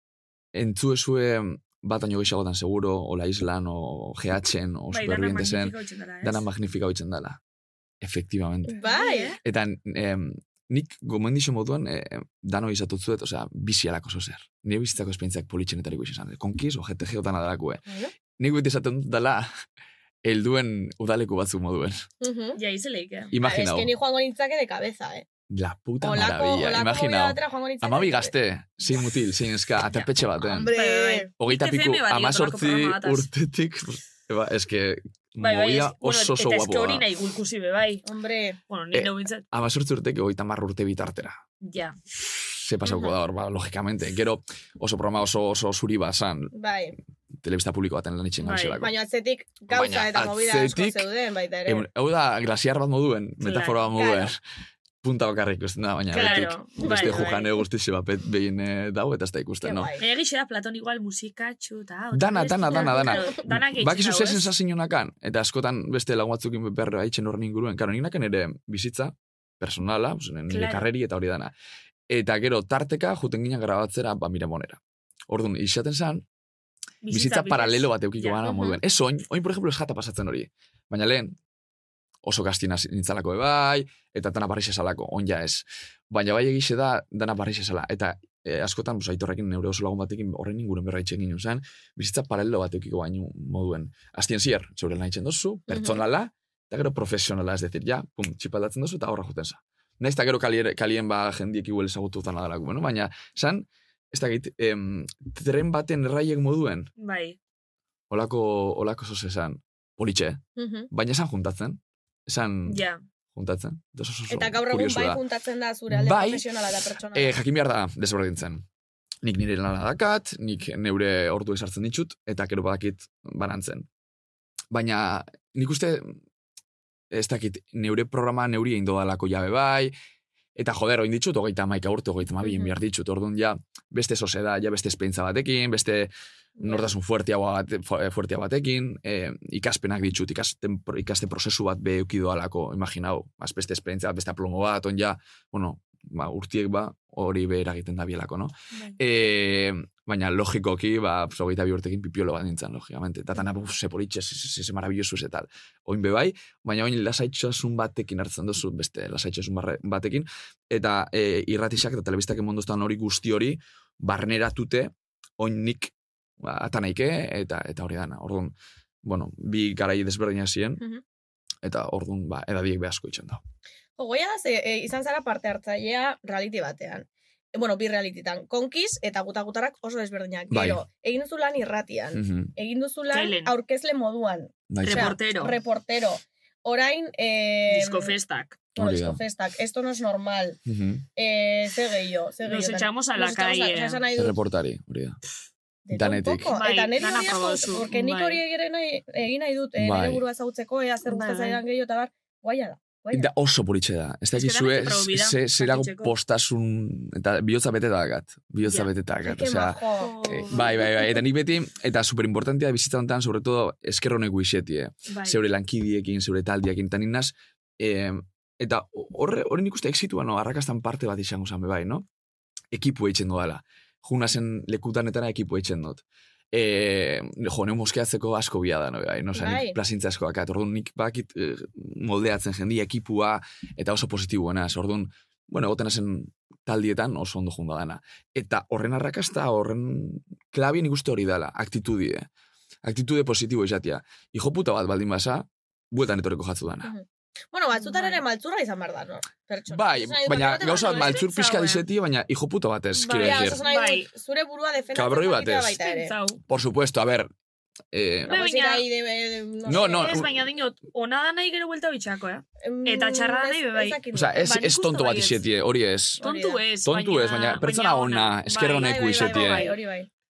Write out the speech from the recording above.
Entzu ezue bat aino gehiagotan seguro, o la islan, o GHen, o Bai, dana supervivientesen, magnifika hutsen dela, ez? dana magnifika hoitzen dela. Efectivamente. Bai, eh? Eta em, nik gomendixo moduan eh, dano izatutzuet, osea, bizi alako zozer. Nire bizitzako esperientziak politxenetariko izan zen. Konkiz, o GTG otan adalakue. eh. Nik beti esaten dut dela, helduen udaleku batzu moduen. Mhm. Ja, izeleik, eh? Imagina, Es que ni joango nintzake de cabeza, eh? la puta Olako, maravilla. olako Imagina, bea batera joango nintzake. Amabi gazte, zein mutil, zein eska, aterpetxe baten. Hombre. Bai, bai. Hogeita FM piku, bati otorako amazortzi programa bataz. urtetik, ba, eske, Bai, bai, movida ez- bueno, oso oso Eta eske guapo hori da. nahi gulkusi be, bai. Hombre, Bueno, nire Eh. hau bintzat, Amazortzi urtek hogeita hamar urte bitartera. ja. Ze pasauko da hor, ba, logikamente. Gero oso programa oso, oso zuri bazan, bai. telebista publiko baten lan itxen Bai, gauzelako. Baina atzetik gauza Baina eta movida asko atzetik- zeuden baita ere. Egun, Hau da, glasiar bat moduen, metafora bat moduen. Claro. Punta bakarrik ikusten da, baina Claro, betik. bai, Beste bai. jujane guzti zebapet behin eh, dau eta ez da Ke bai. ikusten, no? guai. Baina egixe da Platon igual musikatxu, eta... hau, Dana, eta dana, beste, dana, dana. claro, Dana gehiago. Bakizu ze sensazio nakan, eta askotan beste lagun batzukin berra itxen horren inguruen. Karo, nik nakan ere bizitza, personala, pues, nire Claro. karreri eta hori dana. Eta gero, tarteka, juten ginen grabatzera, ba, miramonera. Orduan, izaten zan, bizitza, paralelo bat eukiko Ja, gana mhm. moduen. Ez oin, oin, por ejemplo, ez jata pasatzen hori. Baina lehen, oso gaztina bai nintzalako ebai, eta dana barriz esalako, oin ja ez. Baina bai egixe da, dana barriz esala. Eta e, askotan, pues, aitorrekin neure oso lagun batekin horren inguruen berra itxen ginen zen, bizitza paralelo bat eukiko baino moduen. Aztien zier, zeure lan itxen duzu, pertsonala, eta gero profesionala, ez decir, ja, pum, txipaldatzen duzu eta horra juten za. Naiz eta gero kalier, kalien ba jendiek igual ezagutu zan adalako, bueno, baina, san, ez dakit, em, tren baten erraiek moduen, Bai. olako, olako zoz esan, politxe, baina esan juntatzen, esan Ja. juntatzen. Eta, oso, oso, oso Eta gaur egun kuriosoa bai da. juntatzen da zure alde Bai, profesionala da pertsona. E, jakin behar da, desberdintzen. Nik nire lana dakat, nik neure ordu esartzen ditut, eta kero badakit banantzen. Baina, nik uste, ez dakit, neure programa neuri egin dodalako jabe bai, eta joder, oin ditut, hogeita maika urte, hogeita ma bien Mhm. behar ditut, orduan ja, beste soseda, ja beste esperientza batekin, beste nortasun fuertia, bat, fu- fuertia batekin, eh, ikaspenak ditut, ikasten, ikasten prozesu bat be euki doalako, imaginau, az beste esperientzia bat, beste aplomo bat, on ja, bueno, ba, urtiek ba, hori be eragiten da bielako, no? Eh, baina logikoki, ba, pues, hogeita bi urtekin pipiolo bat nintzen, logikamente. Eta tana, buf, ze politxe, ze, ze, ze maravilloso ez tal. Oin be bai, baina oin lasaitxasun batekin hartzen duzu, beste lasaitxasun barre- batekin, eta e, irratisak eta telebistak emondoztan hori guzti hori, barneratute, oin nik ba, atanaike, eta, eta hori dana. Orduan, bueno, bi garai desberdina ziren, Mhm. eta orduan, ba, edadiek behasko itxen da. Ogoia, ze, e, izan zara parte hartzailea reality batean. E, bueno, bi realitytan. Konkiz eta gutagutarrak oso desberdinak. Bai. Gero, egin duzu lan irratian. Mhm, Egin duzu lan Telen. aurkezle moduan. bai, Osea, Reportero. reportero. Orain, eh, Discofestak. bueno, Hori da. diskofestak. Esto no es normal. mhm. Eh, ze gehiago, ze Nos gehiagotan. echamos a la Nos echamos calle. o sea, esan nahi dut, Erreportari, hori da. de todo un danetik. poco. Bai, Eta niri dana hori asko- probazu, porque nik bai. hori ere nahi- egin nahi dut, eh, nire Bai. burua zautzeko, ea zer gustatzen Bai, bai. zaidan gehiago, eta bar, guaia da. guaia Da oso politxe da. Ez Ez que dakizue, danak probida, ze- zelago jakitzeko. postasun, eta bihotza bete dakat. Bihotza Ja. bete dakat, Ke osea, majo. eh, bai, bai, bai, eta nik beti, eta superimportantia da bizitza honetan, sobre todo, eskerronek guixeti, eh? Bai. zeure lankidiekin, zeure taldiakin, eta nik naz, eh, eta horre, horren ikuste exitua, no, arrakastan parte bat izango zan, be bai, no? Ekipu eitzen dudala. Juna zen lekutanetara ekipu eitzen dut. E, jo, neu moskeatzeko asko bia da, no, be bai, no, Osa, Bai. nik plazintza asko dakat. Orduan, nik bakit eh, moldeatzen jendi, ekipua, eta oso positiboena, orduan, bueno, egoten zen taldietan oso ondo junda dana. Eta horren arrakasta, horren klabien ikuste hori dala, aktitudie. Aktitude positibo izatia. Hijo puta bat baldin basa, bueltan etorreko jatzu dana. Bueno, batzutan ere Bai. maltzurra izan behar da, no? Pertsona. Bai, Esan nahi dut, baina bat ematen gauza du, ez? maltzur pixka Zauen. dizeti, baina hijo puta batez, Bai, quiero Ja, decir. esan nahi dut, Bai. zure burua defendatzen Cabroi jakitea batez. baita ere. Pentsau. Por supuesto, a ver, Bai, eh, Ba, pues, baina- ira, ide- de- No, sé. no, Ez, un- baina dinot, ona da nahi gero buelta bitxako, eh? Em, eta txarra da ez- nahi be bai. ez dakit. o sea, ez, Ba, nik ez uste tonto bat baietz. izatie, hori ez. Tontu ez, Tontu ez, baina pertsona ona, esker Bai, honek bai, bai, guizetie. bai, hori bai.